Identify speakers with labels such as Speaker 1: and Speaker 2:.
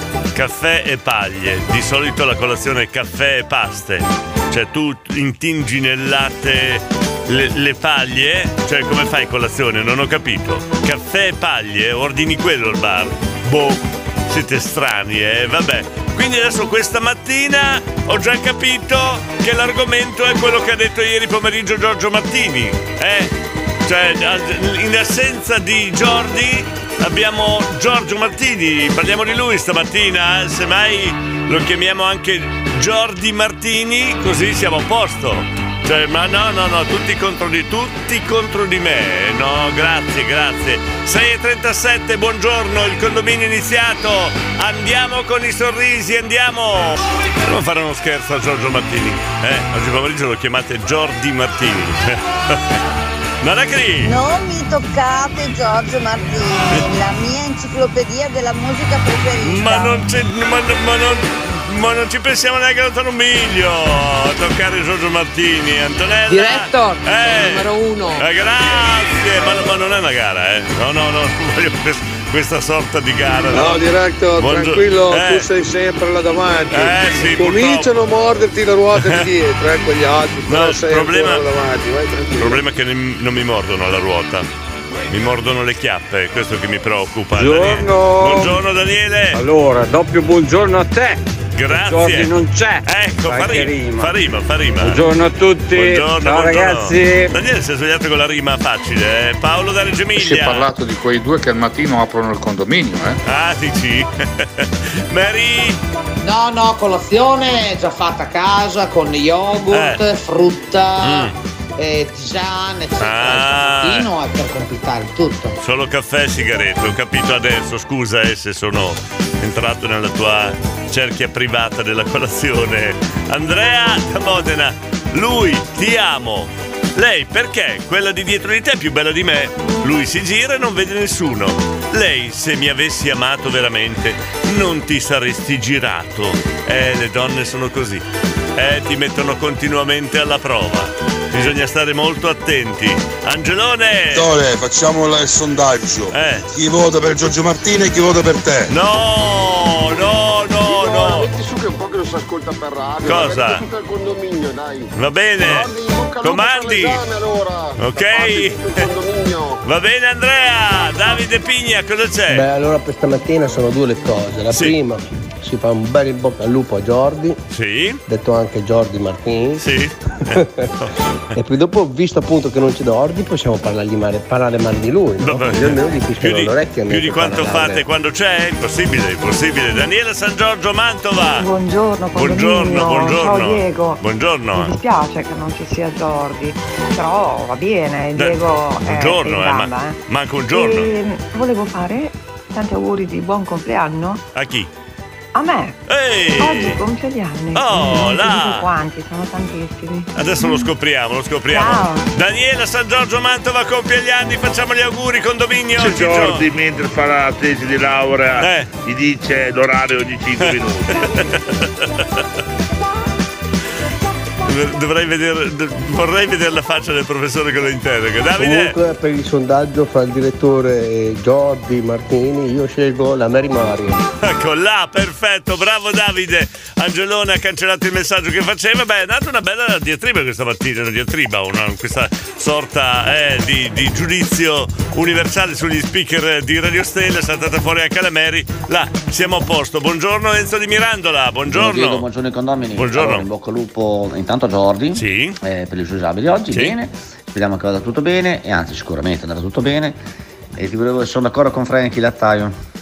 Speaker 1: Caffè e paglie. Di solito la colazione è caffè e paste. Cioè, tu intingi nel latte le, le paglie? Cioè, come fai colazione? Non ho capito. Caffè e paglie, ordini quello al bar. Boh, siete strani, eh? Vabbè. Quindi adesso questa mattina ho già capito che l'argomento è quello che ha detto ieri pomeriggio Giorgio Mattini. Eh? Cioè, in assenza di Jordi abbiamo Giorgio Martini, parliamo di lui stamattina, eh, semmai lo chiamiamo anche Jordi Martini, così siamo a posto. Cioè, ma no, no, no, tutti contro di tutti contro di me. No, grazie, grazie. 6.37, buongiorno, il condominio è iniziato. Andiamo con i sorrisi, andiamo! Non fare uno scherzo a Giorgio Martini. Eh, oggi pomeriggio lo chiamate Jordi Martini. Nanacri!
Speaker 2: Non mi toccate Giorgio Martini, la mia enciclopedia della musica preferita.
Speaker 1: Ma non, c'è- ma, ma non, ma non ci pensiamo neanche lontano un miglio a toccare Giorgio Martini, Antonella.
Speaker 3: Director,
Speaker 1: eh,
Speaker 3: numero uno.
Speaker 1: eh, grazie, ma, ma non è una gara, eh. No, no, no, non voglio quest- questa sorta di gara.
Speaker 4: No, director,
Speaker 1: Buongiorno.
Speaker 4: tranquillo,
Speaker 1: Eh,
Speaker 4: tu sei sempre là davanti.
Speaker 1: Eh, sì,
Speaker 4: Cominciano a morderti le ruote di dietro, eh, con gli altri, però
Speaker 1: il
Speaker 4: sei
Speaker 1: problema-
Speaker 4: ancora là davanti, vai
Speaker 1: Il
Speaker 4: tranquillo.
Speaker 1: problema è che nem- non mi mordono la ruota. Mi mordono le chiappe, questo che mi preoccupa. Daniele. Buongiorno Daniele.
Speaker 5: Allora, doppio buongiorno a te.
Speaker 1: Grazie.
Speaker 5: Giorgi non c'è.
Speaker 1: Ecco, fa
Speaker 5: Anche
Speaker 1: rima, fa rima, fa rima.
Speaker 5: Buongiorno a tutti.
Speaker 1: Buongiorno, Mm.
Speaker 5: Ciao
Speaker 1: buongiorno.
Speaker 5: ragazzi.
Speaker 1: Daniele si è svegliato con la rima facile. eh. Paolo da Reggio Emilia.
Speaker 6: Si è parlato di quei due che al mattino aprono il condominio, eh?
Speaker 1: Ah, dici? Mary!
Speaker 7: No, no, colazione già fatta a casa con yogurt,
Speaker 1: Eh.
Speaker 7: frutta,
Speaker 1: Mm.
Speaker 7: eh, tisane, eccetera.
Speaker 1: Ah.
Speaker 7: Il Continua per completare il tutto.
Speaker 1: Solo caffè e sigarette, ho capito adesso. Scusa eh, se sono entrato nella tua cerchia privata della colazione. Andrea da Modena, lui ti amo. Lei perché? Quella di dietro di te è più bella di me. Lui si gira e non vede nessuno. Lei, se mi avessi amato veramente, non ti saresti girato. Eh, le donne sono così. Eh, ti mettono continuamente alla prova. Bisogna stare molto attenti. Angelone!
Speaker 8: Dottore, facciamo il sondaggio. Chi vota per Giorgio Martini e chi vota per te?
Speaker 1: Eh. No, no, no, no.
Speaker 9: Metti su che è un po' che non si ascolta per radio.
Speaker 1: Cosa?
Speaker 9: Metti tutto il condominio, dai.
Speaker 1: Va bene.
Speaker 9: Guardi, in bocca al lupo per
Speaker 1: Comandi.
Speaker 9: le donne, allora.
Speaker 1: Ok. Va bene Andrea. Davide Pigna, cosa c'è?
Speaker 10: Beh, allora per stamattina sono due le cose. La prima, si fa un bel in bocca al lupo a Jordi.
Speaker 1: Sì.
Speaker 10: Detto anche Jordi Martini.
Speaker 1: Sì.
Speaker 10: e poi dopo, visto appunto che non c'è Jordi, possiamo parlare di mare, parlare male di lui. No? Così almeno gli
Speaker 11: Eh,
Speaker 1: Più
Speaker 10: fischiano
Speaker 1: di,
Speaker 10: l'orecchio.
Speaker 1: più di quanto fate quando c'è? È impossibile, è impossibile. Daniela San Giorgio Mantova.
Speaker 12: Buongiorno,
Speaker 1: Buongiorno,
Speaker 12: condominio.
Speaker 1: buongiorno.
Speaker 12: Ciao Diego. Mi
Speaker 1: Buongiorno.
Speaker 12: dispiace che non ci sia Jordi, però va bene, Diego è
Speaker 1: buongiorno,
Speaker 12: in
Speaker 1: eh, ma-
Speaker 12: gamba, eh.
Speaker 13: mm,
Speaker 1: manca un giorno.
Speaker 12: E volevo fare tanti auguri di buon compleanno
Speaker 1: A chi?
Speaker 12: A me.
Speaker 1: Ehi!
Speaker 12: Oggi compio gli anni.
Speaker 1: Oh,
Speaker 12: non ti
Speaker 1: là.
Speaker 12: dico quanti, sono tantissimi.
Speaker 1: Adesso lo scopriamo, lo scopriamo.
Speaker 12: Ciao.
Speaker 1: Daniela San Giorgio Mantova compie gli anni, facciamo gli auguri, condominio.
Speaker 14: Se
Speaker 1: Gigio.
Speaker 14: Giordi mentre fa la tesi di laurea
Speaker 1: Eh.
Speaker 14: gli dice l'orario di 5 minuti.
Speaker 1: Dov- Dovrei vedere, do- vorrei vedere la faccia del professore che lo interroga. Davide,
Speaker 10: Comunque per il sondaggio fra il direttore e Giordi Martini io scelgo la Mary Mario.
Speaker 1: ecco là, perfetto, bravo Davide. Angelone ha cancellato il messaggio che faceva. Beh, è nata una bella diatriba questa mattina, una diatriba, una- questa sorta eh, di, di giudizio universale sugli speaker di Radio Stella. È saltata fuori anche la Mary. Là, siamo a posto. Buongiorno Enzo di Mirandola,
Speaker 15: Diego,
Speaker 1: buongiorno.
Speaker 15: buongiorno ai condomini.
Speaker 1: Buongiorno.
Speaker 15: Allora, in bocca al lupo intanto a Jordi eh, per il suo esame di oggi.
Speaker 1: Sì.
Speaker 15: Bene. Speriamo che vada tutto bene e anzi sicuramente andrà tutto bene. E ti volevo, sono d'accordo con Franchi Lattaio.